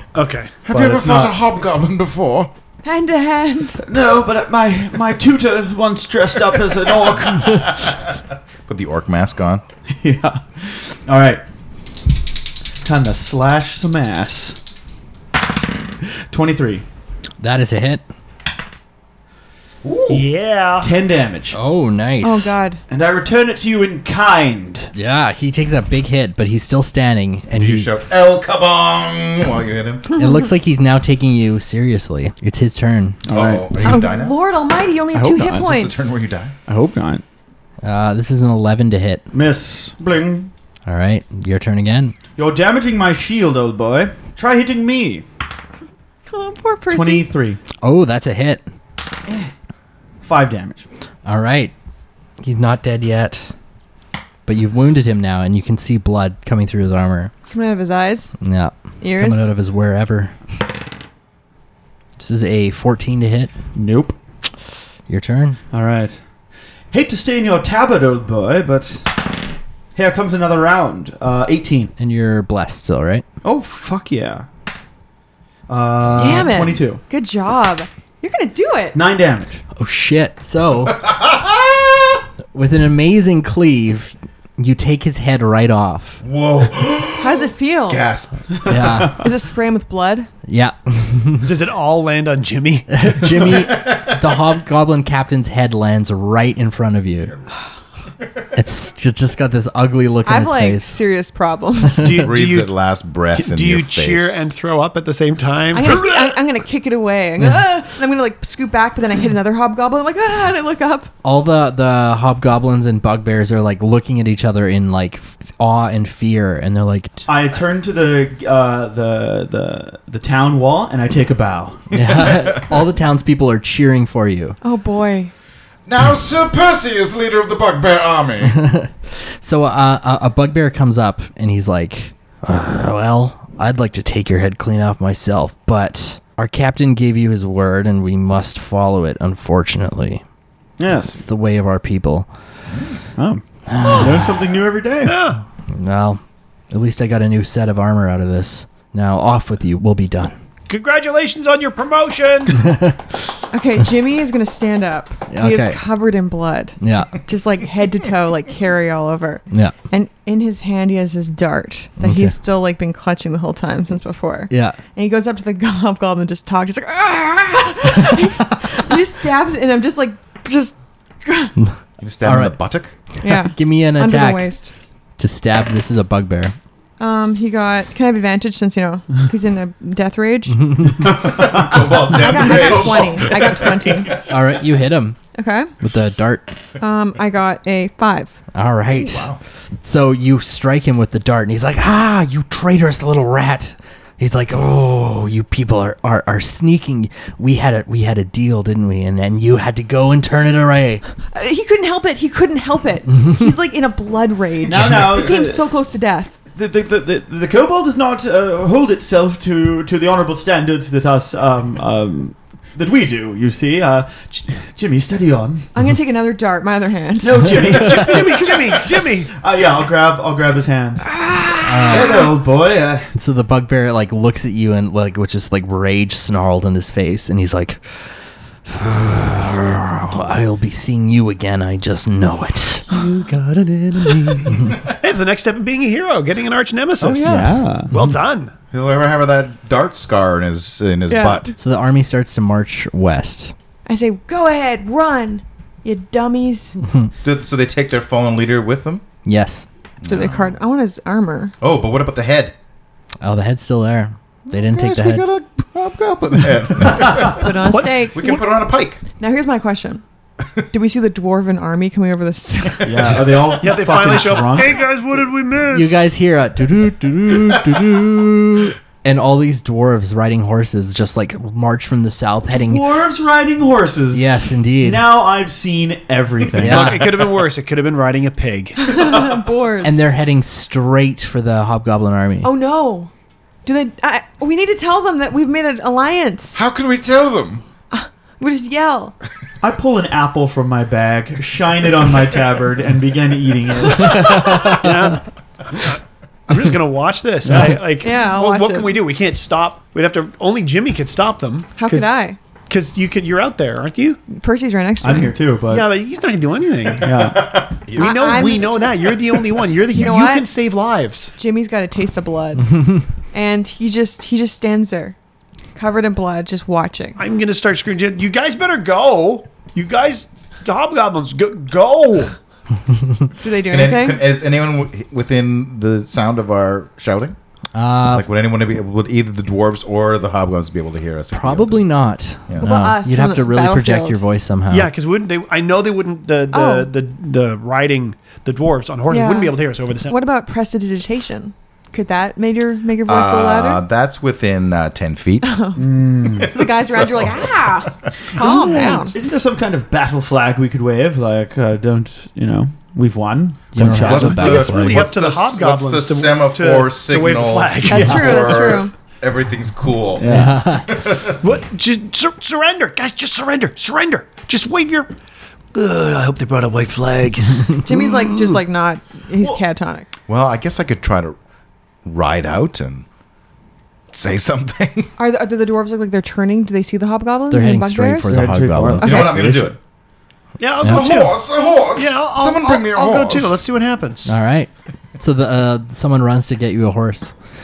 Okay. Have But you ever it's fought not- a hobgoblin before? Hand to hand. No, but my my tutor once dressed up as an orc. Put the orc mask on. yeah. All right. Time to slash some ass. Twenty-three. that is a hit. Yeah. 10 damage. Oh, nice. Oh god. And I return it to you in kind. Yeah, he takes a big hit, but he's still standing, and You he, shout El Kabong while you hit him. it looks like he's now taking you seriously. It's his turn. Oh, All are right. you gonna Oh, die now? Lord Almighty, you only have I two hope hit not. This The points. turn where you die. I hope not. Uh, this is an 11 to hit. Miss. Bling. All right, your turn again. You're damaging my shield, old boy. Try hitting me. Oh, poor Percy. 23. Oh, that's a hit. 5 damage. All right, he's not dead yet, but you've wounded him now, and you can see blood coming through his armor. Coming out of his eyes, Yeah, ears. coming out of his wherever. This is a 14 to hit. Nope. Your turn. All right. Hate to stay in your tabard, old boy, but here comes another round. Uh, 18. And you're blessed still, right? Oh, fuck yeah. Uh, Damn it. 22. Good job. You're gonna do it. 9 damage. Oh shit. So with an amazing cleave, you take his head right off. Whoa! How does it feel? Gasp! Yeah. Is it spraying with blood? yeah. Does it all land on Jimmy? Jimmy, the hobgoblin captain's head lands right in front of you. It's ju- just got this ugly look on I've its like face. serious problems. Do you, do Breathes you- at last breath in do your you face. cheer and throw up at the same time? I'm gonna, I- I'm gonna kick it away. I'm gonna, "Ah," and I'm gonna like scoot back, but then I hit another hobgoblin. I'm like, ah, and I look up. All the the hobgoblins and bugbears are like looking at each other in like f- awe and fear, and they're like, I turn to the, uh, the, the, the town wall and I take a bow. yeah. all the townspeople are cheering for you. Oh boy. Now Sir Percy is leader of the Bugbear Army. So uh, a, a bugbear comes up and he's like, uh, "Well, I'd like to take your head clean off myself, but our captain gave you his word, and we must follow it. Unfortunately, Yes. it's the way of our people. Oh. Learn something new every day. Well, at least I got a new set of armor out of this. Now off with you. We'll be done." Congratulations on your promotion. Okay, Jimmy is gonna stand up. He Okay. is covered in blood, Yeah, just like head to toe, like carry all over. yeah, And in his hand, he has his dart that Okay. he's still like been clutching the whole time since before. yeah. And he goes up to the hobgoblin and just talks. He's like, "Ah!" he just stabs, and I'm just like, just You stab All him in the right. buttock. yeah, Give me an under the attack waist. to stab. This is a bugbear. Um, he got. Can I have advantage since you know he's in a death rage? Cobalt I, down got, the I hill. got twenty. I got twenty. All right, you hit him Okay. with the dart. Um, I got a five. All right. So you strike him with the dart, and he's like, "Ah, you traitorous little rat!" He's like, "Oh, you people are, are, are sneaking. We had a we had a deal, didn't we? And then you had to go and turn it away." Uh, he couldn't help it. He couldn't help it. he's like in a blood rage. No, no. He came so close to death. the, the, the, the, the kobold does not uh, hold itself to, to the honorable standards that us um, um, that we do. You see, uh, J- Jimmy, steady on. I'm gonna take another dart. My other hand. No, Jimmy. uh, Jimmy, Jimmy, Jimmy. Ah. yeah, I'll grab I'll grab his hand. Hey there, old boy. Uh, And so the bugbear like looks at you and like with just like rage snarled in his face, and he's like, "Ah, "I'll be seeing you again. I just know it." You got an enemy. it's the next step of being a hero, getting an arch nemesis. Oh, yeah. Well done. He'll ever have that dart scar in his in his Yeah. butt. So the army starts to march west. I say, go ahead, run, you dummies. Do- So they take their fallen leader with them. Yes. So they card. I want his armor. Oh, but what about the head? Oh, the head's still there. They didn't take Guys, the we head. got a hobgoblin head. Put on a stake. we can put it on a pike. Now here's my question. Did we see the dwarven army coming over this? Yeah. Are they all? Yeah, fucking they finally show up. drunk? Hey guys, what did we miss? you guys hear a doo-doo, doo-doo, doo-doo, and all these dwarves riding horses just like march from the south heading Dwarves riding horses. Yes, indeed. Now I've seen everything. Yeah. Look, it could have been worse. It could have been riding a pig. Boars. and they're heading straight for the hobgoblin army Oh no. Do they? I, we need to tell them that we've made an alliance. How can we tell them? We just yell. I pull an apple from my bag, shine it on my tabard, and begin eating it. I'm just gonna watch this. I, like, Yeah, I'll what- watch what it. can we do? We can't stop. We'd have to. Only Jimmy could stop them. How could I? Because you could. You're out there, aren't you? Percy's right next to I'm me. here too, but Yeah, but he's not gonna do anything. yeah. We know. I- I'm we just- know that. You're the only one. You're the. You, know what? can save lives. Jimmy's got a taste of blood, and he just he just stands there, covered in blood, just watching. I'm gonna start screaming. You guys better go. You guys, hobgoblins, go. go. Do they do Can, any- anything? can, is anyone w- within the sound of our shouting? Uh, Like, would anyone be able, would either the dwarves or the hobgoblins be able to hear us? if we probably not. Yeah. No, Well, us you'd from have the to really project your battlefield. voice somehow. Yeah, because wouldn't they? I know they wouldn't. The the Oh. the, the riding the dwarves on horses Yeah. wouldn't be able to hear us over the sound. what about prestidigitation? Could that make your make your did? voice a little Uh, louder? that's within uh, 10 feet. So the guys around you are like, ah, calm down. Isn't there some kind of battle flag we could wave? Like, uh, don't you know? We've won. Don't know, shout. what's Don't the- shout. that's really what's up to the s- hobgoblins What's the to- semaphore to- to signal? wave the flag. That's true, that's for true. Everything's cool. Yeah. What? Just sur- surrender, guys! Just surrender, surrender. Just wave your. Good. I hope they brought a white flag. Jimmy's like just like not. He's catatonic. Well, I guess I could try to ride out and say something. you Are the, do the dwarves look like they're turning? Do they see the hobgoblins? They're and heading straight bugbears? for the They're heading hobgoblins. straight know what? I'm going to do it. yeah, I'll Yeah. go A too. horse, a horse. Yeah, I'll, I'll- Someone I'll- bring me a I'll horse. go too. Let's see what happens. All right. So the uh, someone runs to get you a horse.